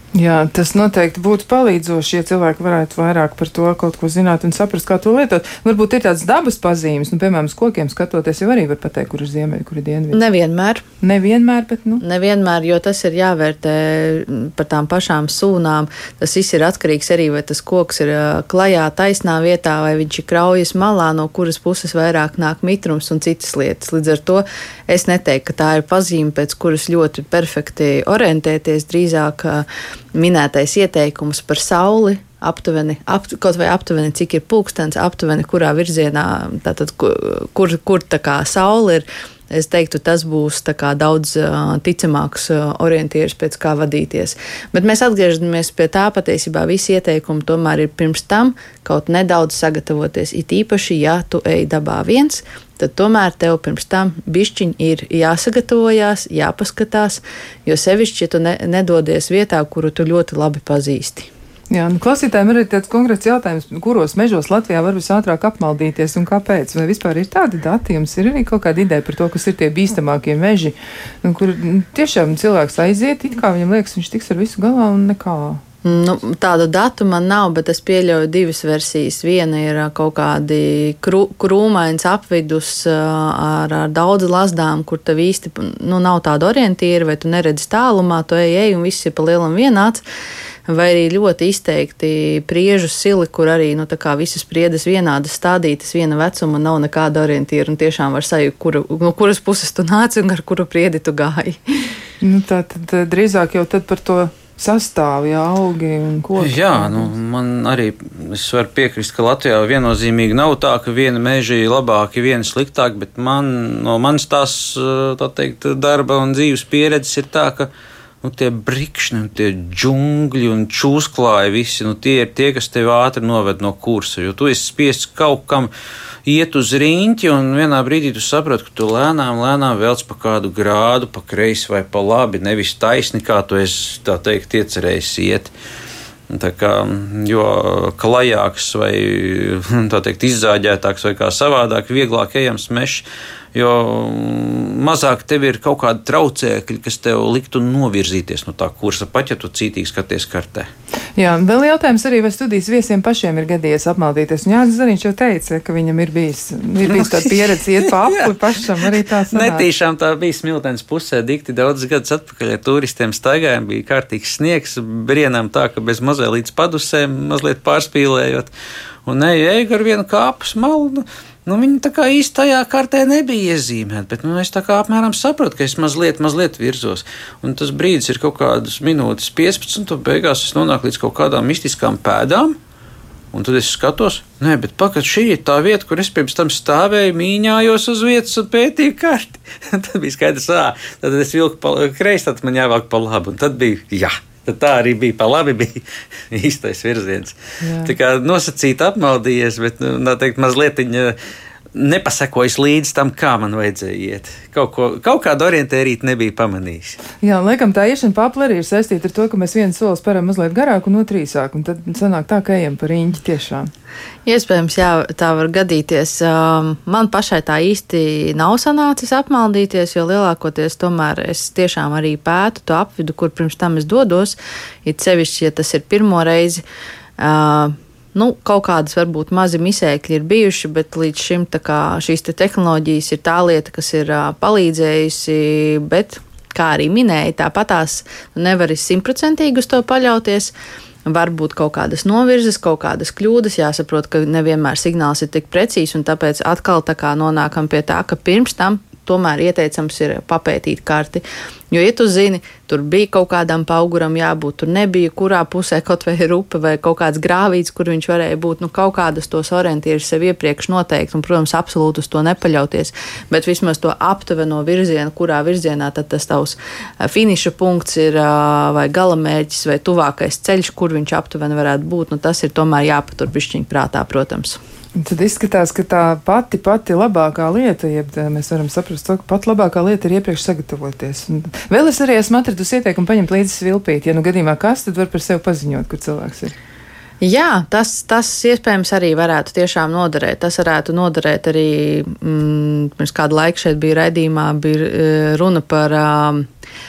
Jā, tas noteikti būtu palīdzoši, ja cilvēki varētu vairāk par to kaut ko zināt un saprast, kā to lietot. Varbūt ir tādas dabas pazīmes, nu, piemēram, uz kokiem skatoties, jau arī var pateikt, kur ir ziemeļi, kur ir dienvidi. Nevienmēr. Nevienmēr, bet, nu. Nevienmēr, jo tas ir jāvērtē par tām pašām sūnām. Tas viss ir atkarīgs arī, vai tas koks ir klajā, taisnā vietā, vai viņš ir kraujas malā, no kuras puses vairāk nāk mitrums un citas lietas. Līdz ar to es neteiktu, ka tā ir pazīme, pēc kuras ļoti perfekti orientēties drīzāk minētais ieteikums par sauli. Aptuveni, ap, kaut vai aptuveni, cik ir pulkstenis, aptuveni, kurā virzienā, tātad, kur, kur tā kā saule ir. Es teiktu, tas būs daudz ticamāks orientieris, pēc kā vadīties. Bet mēs atgriežamies pie tā, patiesībā visi ieteikumi tomēr ir pirms tam kaut nedaudz sagatavoties. It īpaši, ja tu ej dabā viens, tad tomēr tev pirms tam bišķiņi ir jāsagatavojās, jāpaskatās, jo sevišķi, ja tu ne, nedodies vietā, kuru tu ļoti labi pazīsti. Jā, nu, klausītājiem ir tāds konkrēts jautājums, kuros mežos Latvijā var visātrāk apmaldīties un kāpēc? Vai vispār ir tādi dati, jums ir arī kaut kāda ideja par to, kas ir tie bīstamākie meži, nu, kur nu, tiešām cilvēks aiziet, it kā viņam liekas, viņš tiks ar visu galā un nekā. Nu, tādu datu man nav, bet es pieļauju divas versijas. Viena ir kaut kādi krū, krūmains apvidus ar, ar daudz lazdām, kur tev īsti nu, nav tāda orientīra, vai tu neredzi tālumā, tu ej, ej un viss ir pa lielam vienāds. Vai arī ļoti izteikti priežu sili, kur arī nu, visas priedes vienādas stādītas, viena vecuma, nav nekāda orientīra. Un tiešām var sajust, kuru, no kuras puses tu nāci un ar kuru priedi tu gāji. nu, tā tad drīzāk jau tad par to sastāvja augi un koki. Jā, nu, man arī es varu piekrist, ka Latvijā viennozīmīgi nav tā, ka viena meža ir labāka, viena sliktāka, bet man, no manas tās tā teikt, darba un dzīves pieredzes ir tā, ka nu, tie brikšņi, tie džungļi un čūsklāji, visi nu, tie ir tie, kas tevi ātri noved no kursa. Jo tu esi spiests kaut kam iet uz rīņķi, un vienā brīdī tu saproti, ka tu lēnām, lēnām velc pa kādu grādu, pa kreisi vai pa labi, nevis taisni, kā tu esi tā teikt, iecerējis iet. Tā kā, jo klajāks vai teikt, izzāģētāks vai kā savādāk, vieglāk ejams mežs, jo mazāk tev ir kaut kādi traucēkļi, kas tev liktu novirzīties no tā kursa, pat ja tu cītīgi skaties kartē. Jā, vēl jautājums arī, vai studijas viesiem pašiem ir gadījies apmaldīties. Un Jānis Zariņš jau teica, ka viņam ir bijis, ir bijis tāda pieredze iet pa apli pašam arī tā sanāk. Netīšām tā bija smiltens pusē, dikti daudz gadus atpakaļ ar turistiem staigājām, bija kārtīgs sniegs, brienām tā, ka bez mazliet līdz padusēm, mazliet pārspīlējot. Un eju, eju ar vienu kāpu smalu. Nu, Nu, viņi tā kā īsti tajā kartē nebija iezīmēti, bet nu, es tā kā apmēram saprotu, ka es mazliet, mazliet virzos. Un tas brīdis ir kaut kādas minūtes, 15, un beigās es nonāku līdz kaut kādām mistiskām pēdām. Un tad es skatos, nē, bet pakaļ šī ir tā vieta, kur es pirms tam stāvēju, mīņājos uz vietas un pētīju karti. tad bija skaidrs, ka tad es vilku pa kreisi, tad man jāvāk pa labi. Un tad bija, jā, Tad tā arī bija pa labi, bija īstais virziens. Jā. Tā kā nosacīt apmaldījies, bet, nu, teikt, mazliet nepasakojis līdz tam, kā man vajadzēja iet. Kaut, ko, kaut kādu orientērīti nebija pamanījis. Jā, laikam tā iešana papli arī ir saistīta ar to, ka mēs viens solis param mazliet garāk un otru īsāk, un tad sanāk tā, ka ejam par īņķi tiešām. Iespējams, jā, tā var gadīties. Um, man pašai tā īsti nav sanācis apmaldīties, jo lielākoties tomēr es tiešām arī pētu to apvidu, kur pirms tam es dodos, it sevišķi, ja tas ir pirmo reizi. Uh, Nu, kaut kādas varbūt mazi misēkļi ir bijuši, bet līdz šim kā, šīs te tehnoloģijas ir tā lieta, kas ir uh, palīdzējusi. Bet, kā arī minēja, tāpatās nevar simtprocentīgi uz to paļauties. Var būt kaut kādas novirzes, kaut kādas kļūdas, jāsaprot, ka nevienmēr signāls ir tik precīzs, un tāpēc atkal tā nonākam pie tā, ka pirms tam tomēr ieteicams ir papētīt karti. Jo, ja tu zini, tur bija kaut kādam pauguram jābūt, tur nebija, kurā pusē kaut vai ir upe vai kaut kāds grāvīts, kur viņš varēja būt, nu, kaut kādas tos orientierus sev iepriekš noteikt, un, protams, absolūti uz to nepaļauties, bet vismaz to aptuveno virzienu, kurā virzienā tad tas tavs finiša punkts ir vai galamērķis vai tuvākais ceļš, kur viņš aptuveni varētu būt, nu, tas ir tomēr jāpatur pišķiņ prātā, protams. Tad izskatās, ka tā pati, pati labākā lieta, ja mēs varam saprast to, ka pat labākā lieta ir iepriekš sagatavoties. Un vēl es arī esmu atradusi ieteikumu paņemt līdzi svilpīt. Ja nu gadījumā kas, tad var par sevi paziņot, kur cilvēks ir. Jā, tas, tas iespējams arī varētu tiešām noderēt. Tas varētu noderēt arī, mm, pirms kādu laiku šeit bija raidījumā, bija runa par.